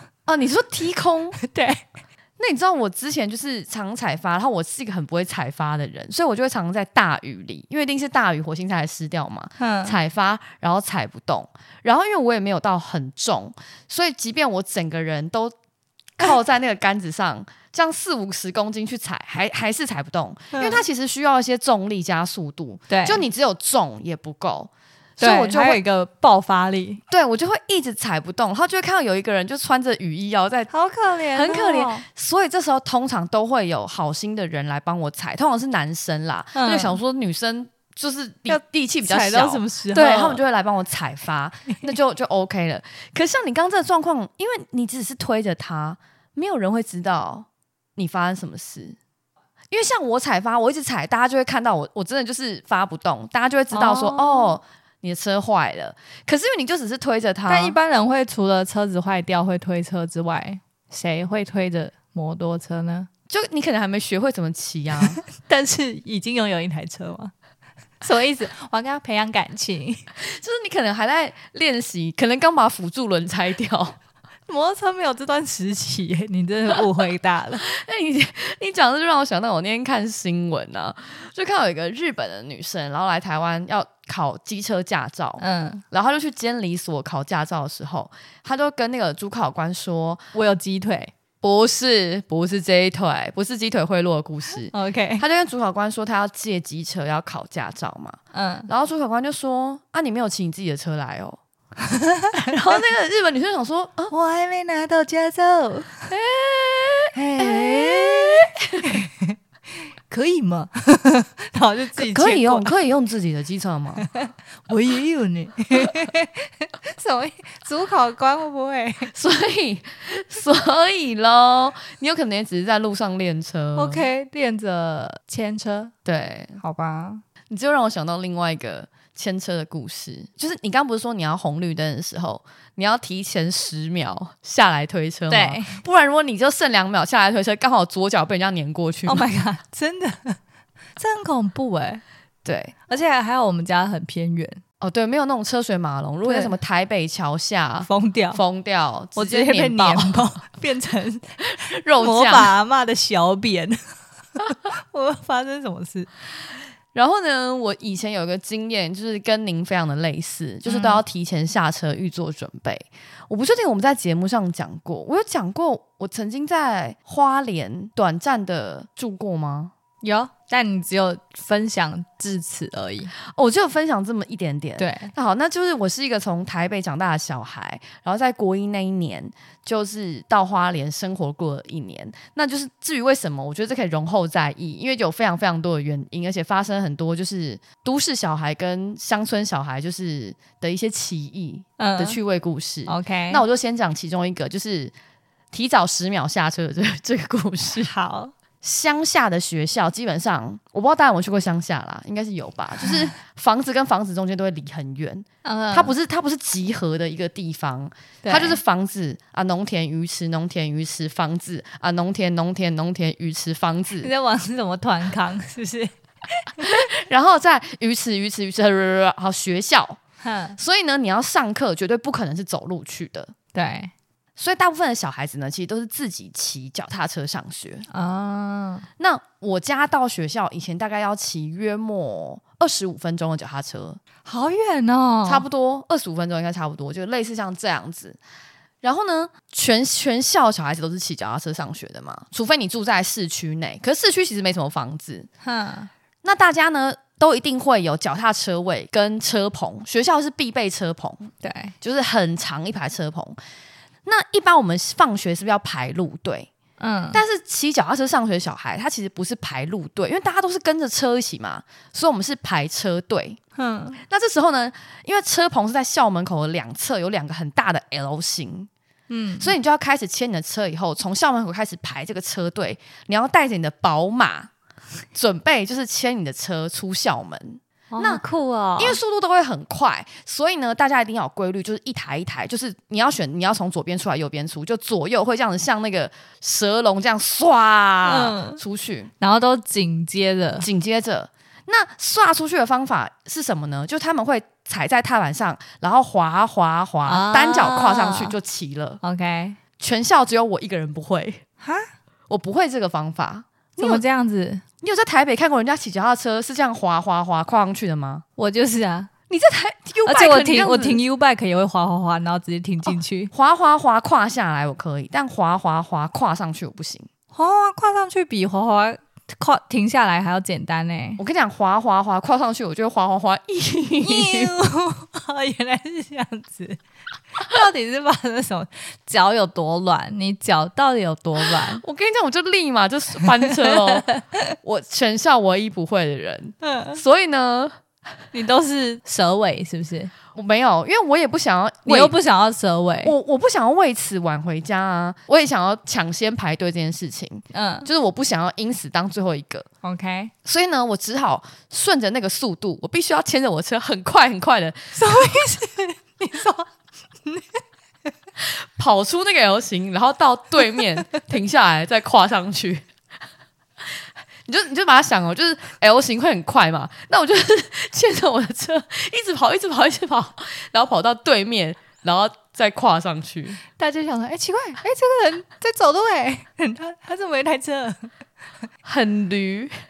哦，你说踢空？对，那你知道我之前就是常踩发，然后我是一个很不会踩发的人，所以我就会常常在大雨里，因为一定是大雨火星才湿掉嘛，嗯，踩发然后踩不动，然后因为我也没有到很重，所以即便我整个人 都靠在那个杆子上，这样四五十公斤去踩，还还是踩不动，因为它其实需要一些重力加速度，嗯对，就你只有重也不够，所对，以我就还有会一个爆发力，对我就会一直踩不动，然后就会看到有一个人就穿着雨衣然哦后在好可怜很可怜。所以这时候通常都会有好心的人来帮我踩，通常是男生啦，嗯他就想说女生就是力要力气比较踩小到，什么时候？对他们就会来帮我踩 发，那就就 OK 了。可是像你刚刚这个状况，因为你只是推着他，没有人会知道你发生什么事。因为像我踩发，我一直踩，大家就会看到我，我真的就是发不动，大家就会知道说，哦哦，你的车坏了。可是因为你就只是推着他，但一般人会除了车子坏掉会推车之外，谁会推着摩托车呢？就你可能还没学会怎么骑啊。 但是已经拥有一台车吗？ 什么意思？我要跟他培养感情。就是你可能还在练习，可能刚把辅助轮拆掉。 摩托车没有这段时期耶，你真的误会大了。那 你你讲的就让我想到我那天看新闻啊，就看到有一个日本的女生，然后来台湾要考机车驾照，嗯，然后她就去监理所考驾照的时候，她就跟那个主考官说我有鸡腿。：“不是，不是这一腿，不是鸡腿贿赂的故哦事。” OK，她就跟主考官说她要借机车要考驾照嘛， 嗯，然后主考官就说：“啊，你没有骑你自己的车来 哦。” 然后那个日本女生想说：“啊，我还没拿到驾 照。哎、 可以吗？ 然后就自己可切以过用可以用自己的机车吗？我也有呢。 什么意？主考官会不会？所以所以喽，你有可能也只是在路上练车。 OK，练着牵车，对，好吧？你就让我想到另外一个牵车的故事，就是你刚不是说你要红绿灯的时候，你要提前十秒下来推车吗？，不然如果你就剩两秒下来推车，刚好左脚被人家碾过去嘛。 ，Oh my god，真的，这很恐怖哎、对。而且还有我们家很偏远，哦，对，没有那种车水马龙。如果对有什么台北桥下啊疯掉，封掉，我直接被碾爆碾爆， 变成肉魔酱法阿嬷的小扁。 我发生什么事？然后呢，我以前有一个经验，就是跟您非常的类似，就是都要提前下车预做准备。我不确定我们在节目上讲过，我有讲过我曾经在花莲短暂的住过吗？有但你只有分享至此而已。哦我就分享这么一点点。对，那好，那就是我是一个从台北长大的小孩，然后在国一那一年，就是到花莲生活过了一年。那就是至于为什么，我觉得这可以容后再议，因为有非常非常多的原因，而且发生很多就是都市小孩跟乡村小孩就是的一些歧义嗯的趣味故事。 OK，那我就先讲其中一个，就是提早十秒下车的这个这个故事。好，乡下的学校基本上，我不知道大家有没有去过乡下啦，应该是有吧。 就是房子跟房子中间都会离很远，嗯它不是它不是集合的一个地方，对它就是房子啊，农田、鱼池、农田、鱼池、房子啊，农田、农田、农田、鱼池、房你子，在玩什么团康？是不是？然后再鱼池、鱼池、鱼池，好学校。哼，所以呢，你要上课绝对不可能是走路去的，对所以大部分的小孩子呢，其实都是自己骑脚踏车上学。啊，那我家到学校以前大概要骑约莫二十五分钟的脚踏车，好远哦，差不多二十五分钟应该差不多，就类似像这样子。然后呢，全全校小孩子都是骑脚踏车上学的嘛，除非你住在市区内。可是市区其实没什么房子，哼，那大家呢都一定会有脚踏车位跟车棚，学校是必备车棚，对，就是很长一排车棚。那一般我们放学是不是要排路队？嗯，但是骑脚踏车上学的小孩，他其实不是排路队，因为大家都是跟着车一起嘛，所以我们是排车队。哼，那这时候呢，因为车棚是在校门口的两侧有两个很大的 L 型，嗯，所以你就要开始牵你的车，以后从校门口开始排这个车队，你要带着你的宝马，准备就是牵你的车出校门，哦那好酷哦，因为速度都会很快，所以呢，大家一定要有规律，就是一台一台，就是你要选你要从左边出来，右边出，就左右会这样子，像那个蛇龙这样唰嗯出去。然后都紧接着，紧接着，那刷出去的方法是什么呢？就他们会踩在踏板上，然后滑滑滑，啊单脚跨上去就骑了。 OK，啊全校只有我一个人不会，哈，我不会这个方法。你怎有么这样子？你有在台北看过人家骑脚踏车是这样滑滑滑跨上去的吗？我就是啊，你在台 U 而且 bike 我你这停样子我停 U bike 也会滑滑滑，然后直接停进去，滑滑滑跨下来我可以，但滑滑滑跨上去我不行。滑滑跨上去比滑滑跨停下来还要简单呢、我跟你讲，滑滑滑跨上去，我就会滑滑滑，咦，哦，原来是这样子。到底是发生什么？脚有多软？你脚到底有多软？我跟你讲，我就立马就是翻车 哦！我全校唯一不会的人，所以呢，你都是蛇尾是不是？我没有，因为我也不想要，你又不想要蛇尾？我我不想要为此晚回家啊，我也想要抢先排队这件事情，嗯就是我不想要因此当最后一个， ，OK，所以呢，我只好顺着那个速度，我必须要牵着我车，很快很快的，什么意思？你说跑出那个 L 型，然后到对面停下来，再跨上去。你就你就把它想哦，就是 L 型会很快嘛，那我就是牵着我的车一直跑，一直跑，一直跑，然后跑到对面，然后再跨上去。大家就想说，哎、奇怪，哎、这个人在走路哎、 他他怎么没开车？很驴。